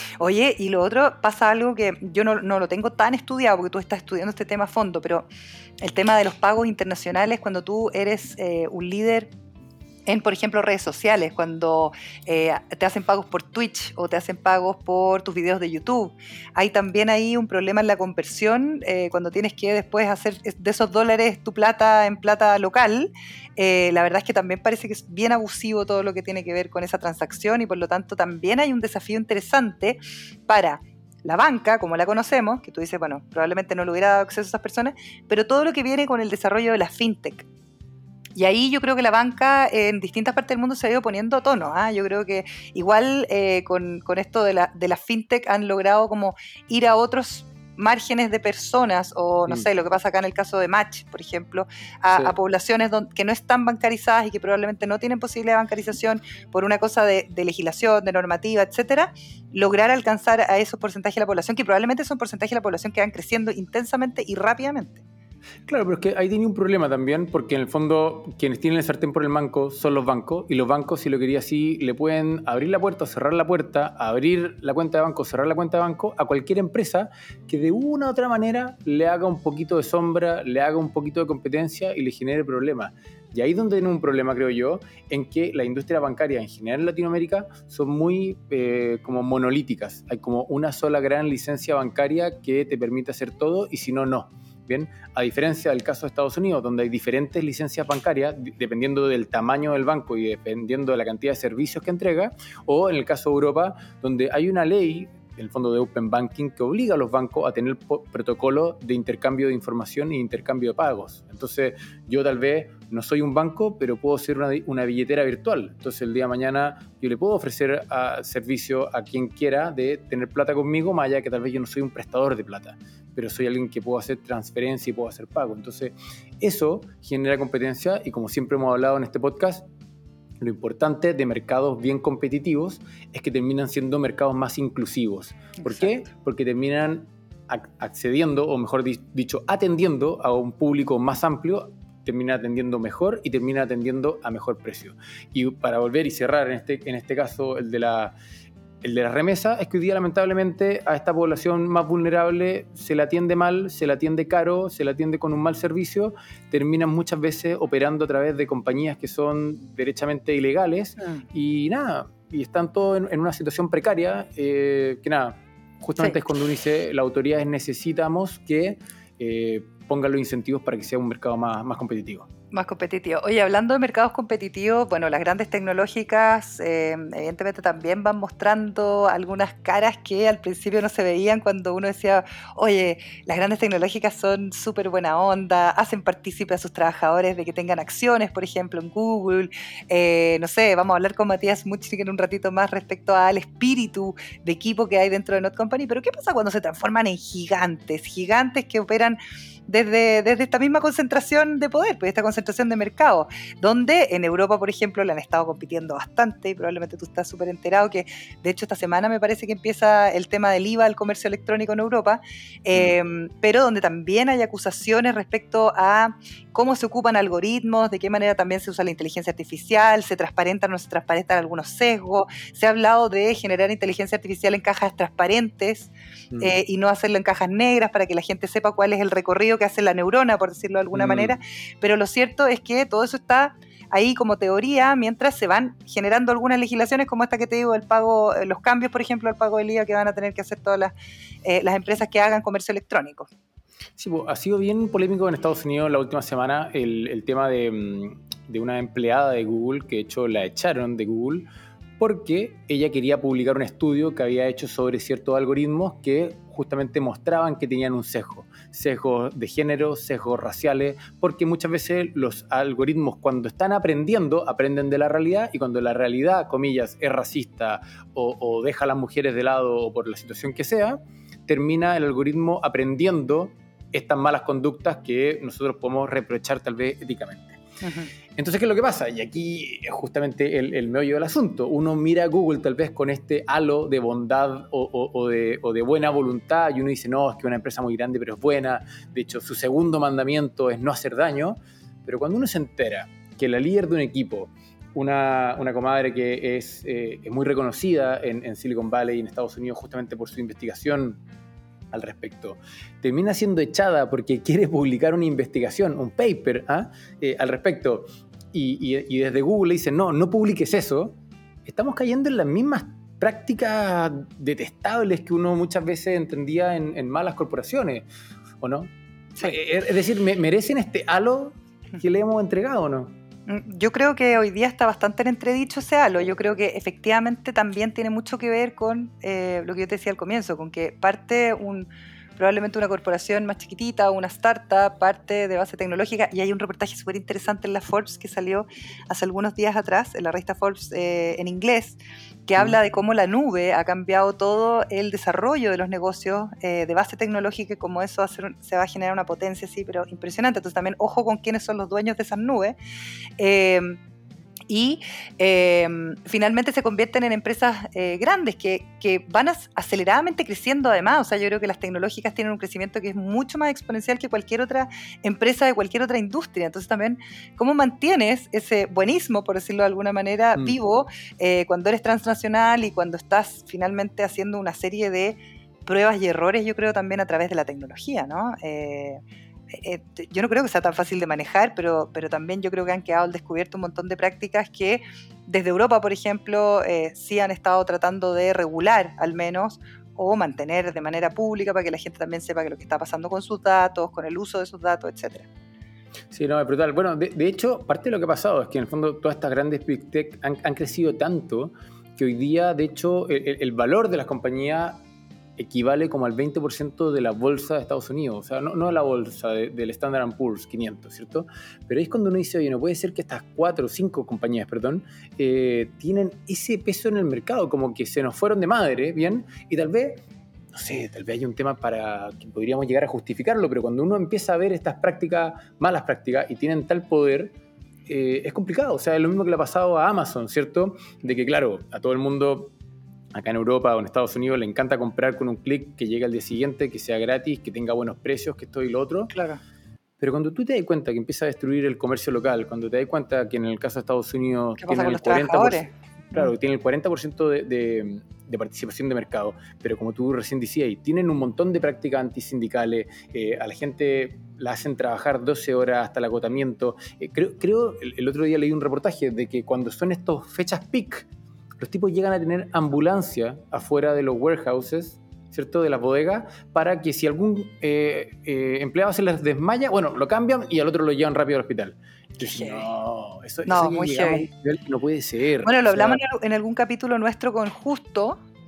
Oye, y lo otro, pasa algo que yo no, lo tengo tan estudiado, porque tú estás estudiando este tema a fondo, pero el tema de los pagos internacionales, cuando tú eres eh, un líder en, por ejemplo, redes sociales, cuando eh, te hacen pagos por Twitch o te hacen pagos por tus videos de YouTube. Hay también ahí un problema en la conversión, eh, cuando tienes que después hacer de esos dólares tu plata en plata local. Eh, la verdad es que también parece que es bien abusivo todo lo que tiene que ver con esa transacción y por lo tanto también hay un desafío interesante para la banca, como la conocemos, que tú dices, bueno, probablemente no le hubiera dado acceso a esas personas, pero todo lo que viene con el desarrollo de la fintech. Y ahí yo creo que la banca en distintas partes del mundo se ha ido poniendo tono. ¿ah? Yo creo que igual eh, con, esto de la, de la fintech han logrado como ir a otros márgenes de personas, o no mm. sé, lo que pasa acá en el caso de Match, por ejemplo, a, poblaciones que no están bancarizadas y que probablemente no tienen posibilidad de bancarización por una cosa de, de, legislación, de normativa, etcétera, lograr alcanzar a esos porcentajes de la población, que probablemente son porcentajes de la población que van creciendo intensamente y rápidamente. Claro, pero es que ahí tiene un problema también, porque en el fondo quienes tienen el sartén por el banco son los bancos, y los bancos, si lo quería así, le pueden abrir la puerta cerrar la puerta, abrir la cuenta de banco, cerrar la cuenta de banco a cualquier empresa que de una u otra manera le haga un poquito de sombra, le haga un poquito de competencia y le genere problemas. Y ahí es donde tiene un problema, creo yo, en que la industria bancaria en general en Latinoamérica son muy eh, como monolíticas. Hay como una sola gran licencia bancaria que te permite hacer todo y si no, no. Bien, a diferencia del caso de Estados Unidos, donde hay diferentes licencias bancarias, dependiendo del tamaño del banco y dependiendo de la cantidad de servicios que entrega, o en el caso de Europa, donde hay una ley el fondo de Open Banking que obliga a los bancos a tener protocolo de intercambio de información e intercambio de pagos. Entonces, yo tal vez no soy un banco, pero puedo ser una, billetera virtual. Entonces, el día de mañana yo le puedo ofrecer a, servicio a quien quiera de tener plata conmigo, más allá que tal vez yo no soy un prestador de plata pero soy alguien que puedo hacer transferencia y puedo hacer pago. Entonces, eso genera competencia y como siempre hemos hablado en este podcast, lo importante de mercados bien competitivos es que terminan siendo mercados más inclusivos. ¿Por qué? Porque terminan accediendo, o mejor dicho, atendiendo a un público más amplio, termina atendiendo mejor y termina atendiendo a mejor precio. Y para volver y cerrar en este, en este caso el de la el de la remesa es que hoy día lamentablemente a esta población más vulnerable se la atiende mal, se la atiende caro, se la atiende con un mal servicio, terminan muchas veces operando a través de compañías que son derechamente ilegales ah. y nada, y están todos en, una situación precaria eh, que nada, justamente es cuando uno dice, las autoridades necesitamos que eh, pongan los incentivos para que sea un mercado más, más competitivo. Más competitivo. Oye, hablando de mercados competitivos, bueno, las grandes tecnológicas eh, evidentemente también van mostrando algunas caras que al principio no se veían cuando uno decía, oye, las grandes tecnológicas son súper buena onda, hacen partícipe a sus trabajadores de que tengan acciones, por ejemplo, en Google. Eh, no sé, vamos a hablar con Matías Muchnik en un ratito más respecto al espíritu de equipo que hay dentro de Not Company, pero ¿qué pasa cuando se transforman en gigantes? Gigantes que operan desde, desde esta misma concentración de poder, pues esta concentración de mercado, donde en Europa, por ejemplo, le han estado compitiendo bastante y probablemente tú estás súper enterado que, de hecho, esta semana me parece que empieza el tema del IVA al comercio electrónico en Europa, eh, pero donde también hay acusaciones respecto a cómo se ocupan algoritmos, de qué manera también se usa la inteligencia artificial, se transparentan o no se transparentan algunos sesgos, se ha hablado de generar inteligencia artificial en cajas transparentes mm. eh, y no hacerlo en cajas negras para que la gente sepa cuál es el recorrido que hace la neurona, por decirlo de alguna mm. manera, pero lo cierto es que todo eso está ahí como teoría mientras se van generando algunas legislaciones como esta que te digo, el pago, eh, los cambios, por ejemplo, al pago del IVA que van a tener que hacer todas las, eh, las empresas que hagan comercio electrónico. Sí, ha sido bien polémico en Estados Unidos la última semana el, tema mm, de, una empleada de Google que de hecho la echaron de Google porque ella quería publicar un estudio que había hecho sobre ciertos algoritmos que justamente mostraban que tenían un sesgo, sesgos de género, sesgos raciales, porque muchas veces los algoritmos cuando están aprendiendo, aprenden de la realidad y cuando la realidad, comillas, es racista o, o deja a las mujeres de lado o por la situación que sea, termina el algoritmo aprendiendo estas malas conductas que nosotros podemos reprochar tal vez éticamente. Entonces, ¿qué es lo que pasa? Y aquí es justamente el, meollo del asunto. Uno mira a Google tal vez con este halo de bondad o, de, o, de, buena voluntad y uno dice, no, es que una empresa muy grande pero es buena. De hecho, su segundo mandamiento es no hacer daño. Pero cuando uno se entera que la líder de un equipo, una, una comadre que es, eh, es muy reconocida en, en Silicon Valley y en Estados Unidos justamente por su investigación al respecto. Termina siendo echada porque quiere publicar una investigación, un paper ¿ah? eh, al respecto. y, desde Google dicen, no, no publiques eso, estamos cayendo en las mismas prácticas detestables que uno muchas veces entendía en, malas corporaciones, ¿o no? Es decir, ¿merecen este halo que le hemos entregado o no? Mm, yo creo que hoy día está bastante en entredicho ese halo. Yo creo que efectivamente también tiene mucho que ver con eh, lo que yo te decía al comienzo, con que parte un probablemente una corporación más chiquitita, una startup, parte de base tecnológica. Y hay un reportaje súper interesante en la Forbes que salió hace algunos días atrás, en la revista Forbes eh, en inglés, que habla de cómo la nube ha cambiado todo el desarrollo de los negocios eh, de base tecnológica y cómo eso se va a generar una potencia así, pero impresionante. Entonces también ojo con quiénes son los dueños de esas nubes. Eh, y em, finalmente se convierten en empresas eh, grandes que, que, van aceleradamente creciendo además. O sea, yo creo que las tecnológicas tienen un crecimiento que es mucho más exponencial que cualquier otra empresa de cualquier otra industria. Entonces también, ¿cómo mantienes ese buenismo, por decirlo de alguna manera, mm. vivo eh, cuando eres transnacional y cuando estás finalmente haciendo una serie de pruebas y errores, yo creo también a través de la tecnología, ¿no? Eh, yo no creo que sea tan fácil de manejar, pero, pero también yo creo que han quedado al descubierto un montón de prácticas que desde Europa, por ejemplo, eh, sí han estado tratando de regular al menos o mantener de manera pública para que la gente también sepa que lo que está pasando con sus datos, con el uso de sus datos, etcétera. Sí, no, es brutal. Bueno, de, hecho, parte de lo que ha pasado es que en el fondo todas estas grandes big tech han, crecido tanto que hoy día, de hecho, el valor de las compañías equivale como al 20% de la bolsa de Estados Unidos, o sea, no, no la bolsa del Standard Poor's 500, ¿cierto? Pero es cuando uno dice, oye, no puede ser que estas cuatro o cinco compañías, perdón, eh, tienen ese peso en el mercado, como que se nos fueron de madre, ¿bien? Y tal vez no sé, tal vez hay un tema para que podríamos llegar a justificarlo, pero cuando uno empieza a ver estas prácticas, malas prácticas, y tienen tal poder, eh, es complicado. O sea, es lo mismo que le ha pasado a Amazon, ¿cierto? De que, claro, a todo el mundo acá en Europa o en Estados Unidos le encanta comprar con un clic que llegue al día siguiente, que sea gratis, que tenga buenos precios, que esto y lo otro. Claro. Pero cuando tú te das cuenta que empieza a destruir el comercio local, cuando te das cuenta que en el caso de Estados Unidos tienen el, 40%, claro, tiene el 40% de, de, participación de mercado, pero como tú recién decías, tienen un montón de prácticas antisindicales, eh, a la gente la hacen trabajar 12 horas hasta el agotamiento. Eh, creo, creo el, el, otro día leí un reportaje de que cuando son estas fechas peak, los tipos llegan a tener ambulancia afuera de los warehouses, ¿cierto? De las bodegas, para que si algún eh, eh, empleado se les desmaya, bueno, lo cambian y al otro lo llevan rápido al hospital. no, eso, no, muy no puede ser. Bueno, lo hablamos en algún capítulo nuestro con Justo,